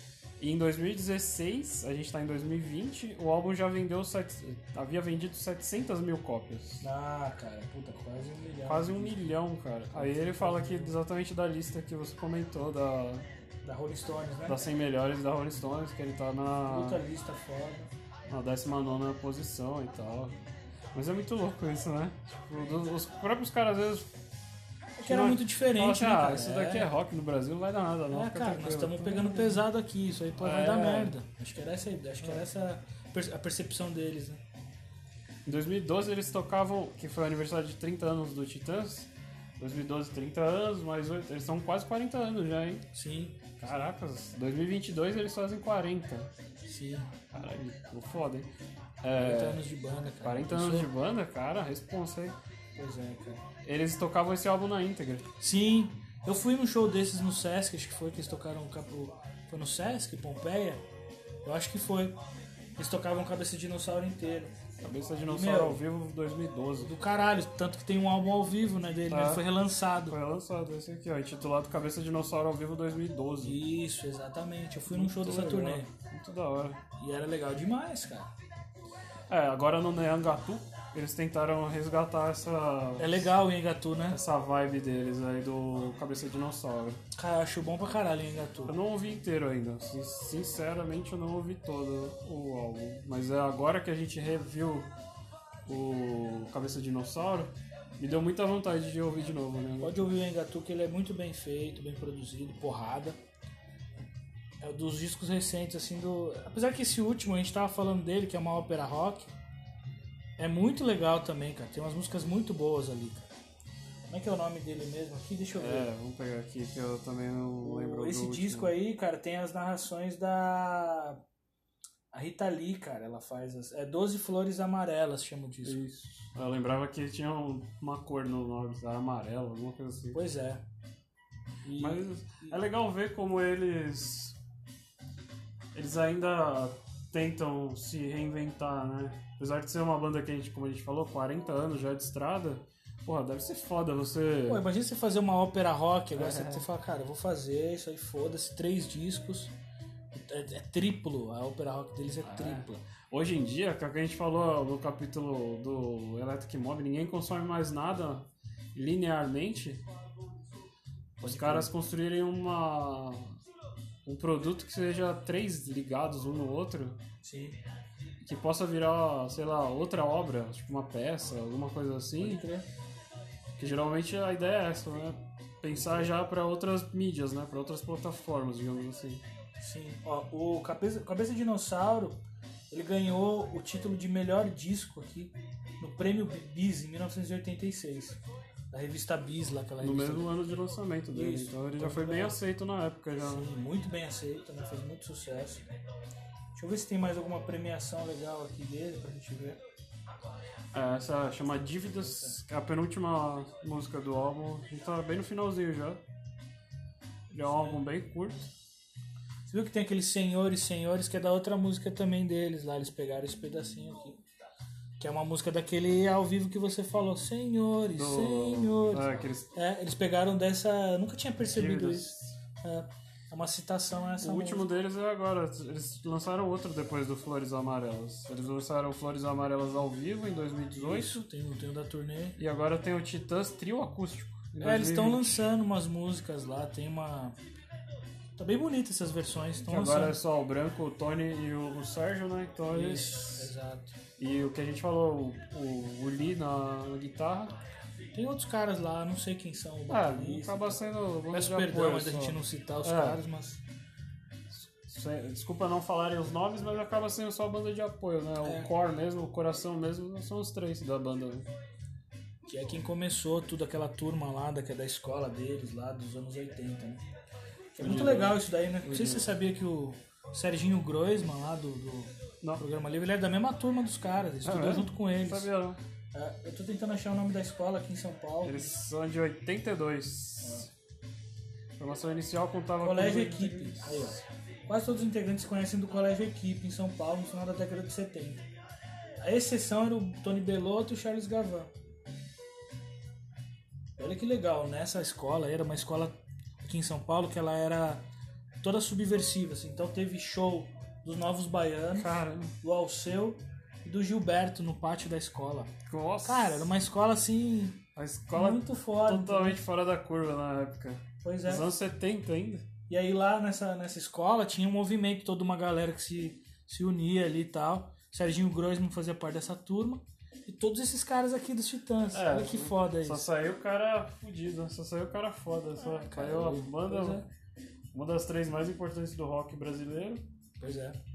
E em 2016, a gente está em 2020, o álbum já vendeu sete- havia vendido 700 mil cópias. tem? Ah, cara, puta, quase um milhão. Quase um milhão, cara. Aí ele fala aqui exatamente da lista que você comentou, da, Da Rolling Stones, né? das 100 melhores da Rolling Stones, que ele tá Puta na, lista foda. É na 19 posição e tal. Mas é muito louco isso, né? Tipo, dos- os próprios caras às vezes É que era muito diferente, né, Fala assim, ah, cara? isso daqui é rock no Brasil, não vai dar nada, não. É, fica cara, nós tranquilo. estamos pegando pesado aqui, isso aí pode É. dar merda. Acho que era essa, a ideia, acho que era essa a per- a percepção deles, né? Em 2012 eles tocavam, que foi o aniversário de 30 anos do Titãs. 2012, 30 anos, mais 8. Eles são quase 40 anos já, hein? Sim, Caracas, 2022 eles fazem 40. sim. Caralho, ficou foda, hein? 40 É, anos de banda, cara. é 40 anos de banda, cara, responsa, hein? Pois é, cara. Eles tocavam esse álbum na íntegra. Sim, eu fui num show desses no Sesc, acho que foi que eles tocaram. capo- Foi no Sesc, Pompeia? Eu acho que foi. Eles tocavam Cabeça de Dinossauro inteiro. Cabeça de Dinossauro Meu. ao vivo 2012. Do caralho, tanto que tem um álbum ao vivo, né, dele, né? É. Ele foi relançado. Foi lançado esse aqui, ó, intitulado Cabeça de Dinossauro ao vivo 2012. Isso, exatamente. Eu fui num show dessa Muito turnê. legal, Muito da hora. E era legal demais, cara. É, agora no Neangatu, eles tentaram resgatar essa, É legal o Engatu, né? essa vibe deles aí do Cabeça de Dinossauro. Cara, eu acho bom pra caralho o Eu Engatu. não ouvi inteiro ainda, sin- sinceramente eu não ouvi todo o álbum. Mas é agora que a gente reviu o Cabeça de Dinossauro, me deu muita vontade de ouvir de novo, né? Pode ouvir o Engatu, que ele é muito bem feito, bem produzido, porrada. É um dos discos recentes, assim, do. Apesar que esse último, a gente tava falando dele, que é uma ópera rock. É muito legal também, cara. Tem umas músicas muito boas ali, cara. Como é que é o nome dele mesmo aqui? Deixa eu ver. É, vamos pegar aqui que eu também não lembro Esse do disco último. aí, cara, tem as narrações da. A Rita Lee, cara, ela faz as. É 12 Flores Amarelas, chama o disco. Isso. Eu lembrava que tinha um- uma cor no nome, era amarelo, alguma coisa assim. Pois é. E- Mas é legal ver como eles eles ainda tentam se reinventar, né? Apesar de ser uma banda que a gente, como a gente falou, 40 anos já de estrada, porra, deve ser foda você. Pô, imagina você fazer uma ópera rock, agora você, você fala, cara, eu vou fazer isso aí, foda-se, três discos. É, é triplo, a ópera rock deles é tripla. Hoje em dia, que é o que a gente falou no capítulo do Electric Mob, ninguém consome mais nada linearmente. Os caras construírem uma um produto que seja três ligados um no outro, Sim. que possa virar, sei lá, outra obra, tipo uma peça, alguma coisa assim. Que geralmente a ideia é essa, né? Pensar já para outras mídias, né? Para outras plataformas, digamos assim. Sim. Ó, o Cabeça, Cabeça Dinossauro, ele ganhou o título de melhor disco aqui no Prêmio Biz em 1986. Da revista Biz, lá aquela No revista. mesmo ano de lançamento dele. é Isso. Então ele já foi bem aceito na época já. né? Sim, muito bem aceito, né? fez muito sucesso. Deixa eu ver se tem mais alguma premiação legal aqui dele pra gente ver. É, essa chama Dívidas, a penúltima música do álbum. A gente tá bem no finalzinho já. Ele é um álbum bem curto. Você viu que tem aqueles Senhores, Senhores, que é da outra música também deles lá. Eles pegaram esse pedacinho aqui. Que é uma música daquele ao vivo que você falou. Senhores, Do... Senhores. É, aqueles É, eles pegaram dessa. eu Nunca tinha percebido dívidas. isso. É, é uma citação a essa O música. último deles é agora. Eles lançaram outro depois do Flores Amarelas. Eles lançaram Flores Amarelas ao vivo em 2018. Isso, tem, o- tem o da turnê. E agora tem o Titãs Trio Acústico. em É, eles estão 2020. lançando umas músicas lá, tem uma. Tá bem bonita essas versões, estão Que Agora é lançando. só o Branco, o Tony e o Sérgio, né? Então Isso, eles... exato. E o que a gente falou, o, o, o Lee na, na guitarra. Tem outros caras lá, não sei quem são. o Ah, baterista. acaba sendo. banda Peço de perdão apoio mas da só. gente não citar os É. caras, mas. Se- Desculpa não falarem os nomes, mas acaba sendo só a banda de apoio, né? É. O core mesmo, o coração mesmo, são os três da banda. né? Que é quem começou tudo aquela turma lá, da, que é da escola deles, lá dos anos 80, né? Que É Uhum. muito legal isso daí, né? Não sei se você sabia que o Serginho Groisman, lá do, do Não. programa livre, ele é da mesma turma dos caras, ele estudou mesmo? junto com eles. Sabia, não? É, eu tô tentando achar o nome da escola aqui em São Paulo. Eles são de 82. A formação inicial contava Colégio com... Equipe. Aí, ó. Quase todos os integrantes conhecem do Colégio Equipe em São Paulo no final da década de 70. A exceção era o Tony Bellotto e o Charles Gavan. Olha que legal, nessa escola, era uma escola aqui em São Paulo que ela era toda subversiva, assim. então teve show dos Novos Baianos, Cara, do Alceu e do Gilberto no pátio da escola. nossa. Cara, era uma escola assim, A escola muito foda. totalmente fora da curva na época. Pois é. Nos anos 70 ainda. E aí lá nessa, nessa escola tinha um movimento, toda uma galera que se, se unia ali e tal. Serginho Groisman fazia parte dessa turma. E todos esses caras aqui dos Titãs. É, Olha que foda Só isso. Ah, saiu o cara fudido, só saiu o cara foda. Só saiu a pois banda, é. uma das três mais importantes do rock brasileiro. Pois é.